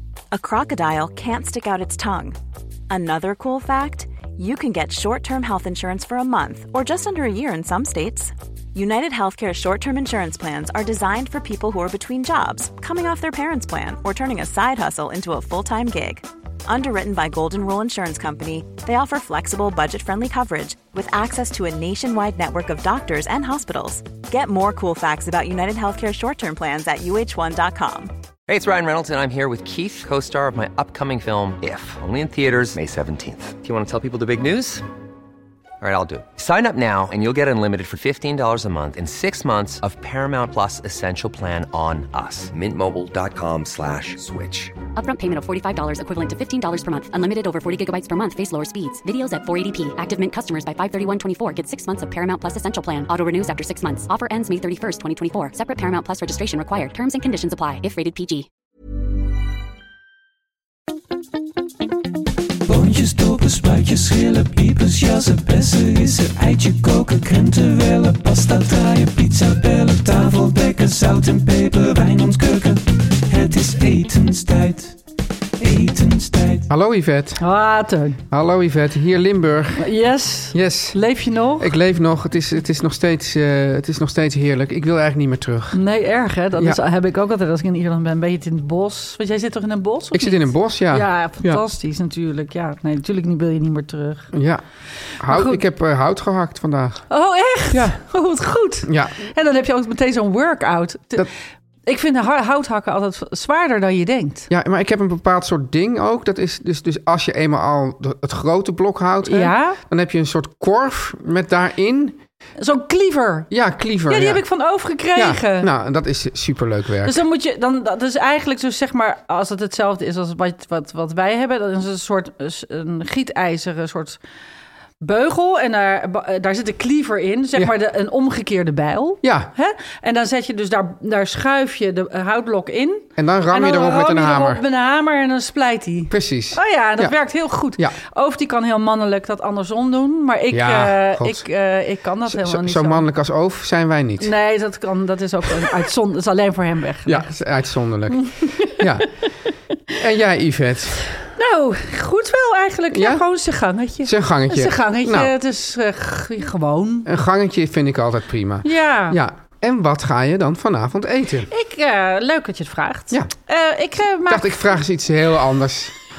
a crocodile can't stick out its tongue. Another cool fact you can get short term health insurance for a month or just under a year in some states. United Healthcare short term insurance plans are designed for people who are between jobs, coming off their parents' plan, or turning a side hustle into a full time gig. Underwritten by Golden Rule Insurance Company, they offer flexible, budget friendly coverage with access to a nationwide network of doctors and hospitals. Get more cool facts about United Healthcare short term plans at uh1.com. Hey, it's Ryan Reynolds, and I'm here with Keith, co star of my upcoming film, If, only in theaters, May 17th. Do you want to tell people the big news? All right, I'll do it. Sign up now and you'll get unlimited for $15 a month in six months of Paramount Plus Essential Plan on us. Mintmobile.com slash switch. Upfront payment of $45 equivalent to $15 per month. Unlimited over 40 gigabytes per month. Face lower speeds. Videos at 480p. Active Mint customers by 531.24 get six months of Paramount Plus Essential Plan. Auto renews after six months. Offer ends May 31st, 2024. Separate Paramount Plus registration required. Terms and conditions apply if rated PG. Boontjes, dopen, spuitjes, schillen, piepers, jassen, bessen, rissen, eitje koken, krenten wellen, pasta draaien, pizza bellen, tafel dekken, zout en peper, wijn ontkurken. Het is etenstijd, etenstijd. Hallo Yvette. Ah, Teun. Hallo Yvette, hier Limburg. Yes. Yes. Leef je nog? Ik leef nog, het is, het, is nog steeds, eh, het is nog steeds heerlijk. Ik wil eigenlijk niet meer terug. Nee, erg hè. Dat Ja. is, heb ik ook altijd als ik in Ierland ben. Een beetje in het bos. Want jij zit toch in een bos? of Ik zit niet? in een bos, ja. Ja, fantastisch natuurlijk. Ja, nee, natuurlijk niet- wil je niet meer terug. Ja. Hout, goed. ik heb eh, hout gehakt vandaag. Oh, echt? Ja. Oh, wat goed. Ja, En dan heb je ook meteen zo'n workout. Te- Dat- Ik vind ha- houthakken altijd v- zwaarder dan je denkt. ja, maar ik heb een bepaald soort ding ook. Dat is dus, dus als je eenmaal al de- het grote blok hout hebt, Ja? dan heb je een soort korf met daarin. Zo'n kliever. Ja, kliever. Ja, die heb ik van overgekregen. Ja, nou, en dat is superleuk werk. Dus dan moet je, dan, dat is eigenlijk zo zeg maar, als het hetzelfde is als wat, wat, wat wij hebben, dan is het een soort eh, s- een gietijzeren soort beugel en daar, ba- eh, daar zit een kliever in, zeg Ja. maar de, een omgekeerde bijl. Ja, Hè? En dan zet je dus daar, daar schuif je de eh, houtblok in. en dan ram en je dan erop met ram een je erop hamer. met een hamer en dan splijt hij. Precies. Oh ja, dat Ja. werkt heel goed. Ja. Oof die kan heel mannelijk dat andersom doen, maar ik, Ja, eh, God. ik, eh, ik kan dat Zo, helemaal zo- niet zo mannelijk als oof zijn wij niet. Nee, dat, kan, dat is ook een uitzond, dat is alleen voor hem weg. Ja, het is uitzonderlijk. ja. En jij, Yvette? Nou, goed wel eigenlijk. Ja, Ja? gewoon zijn gangetje. Het is een gangetje. Zijn gangetje. Nou. Het is eh, g- gewoon. Een gangetje vind ik altijd prima. Ja. Ja. En wat ga je dan vanavond eten? Ik Ik, eh, leuk dat je het vraagt. Ja. Eh, ik eh, maak... dacht, ik vraag eens iets heel anders.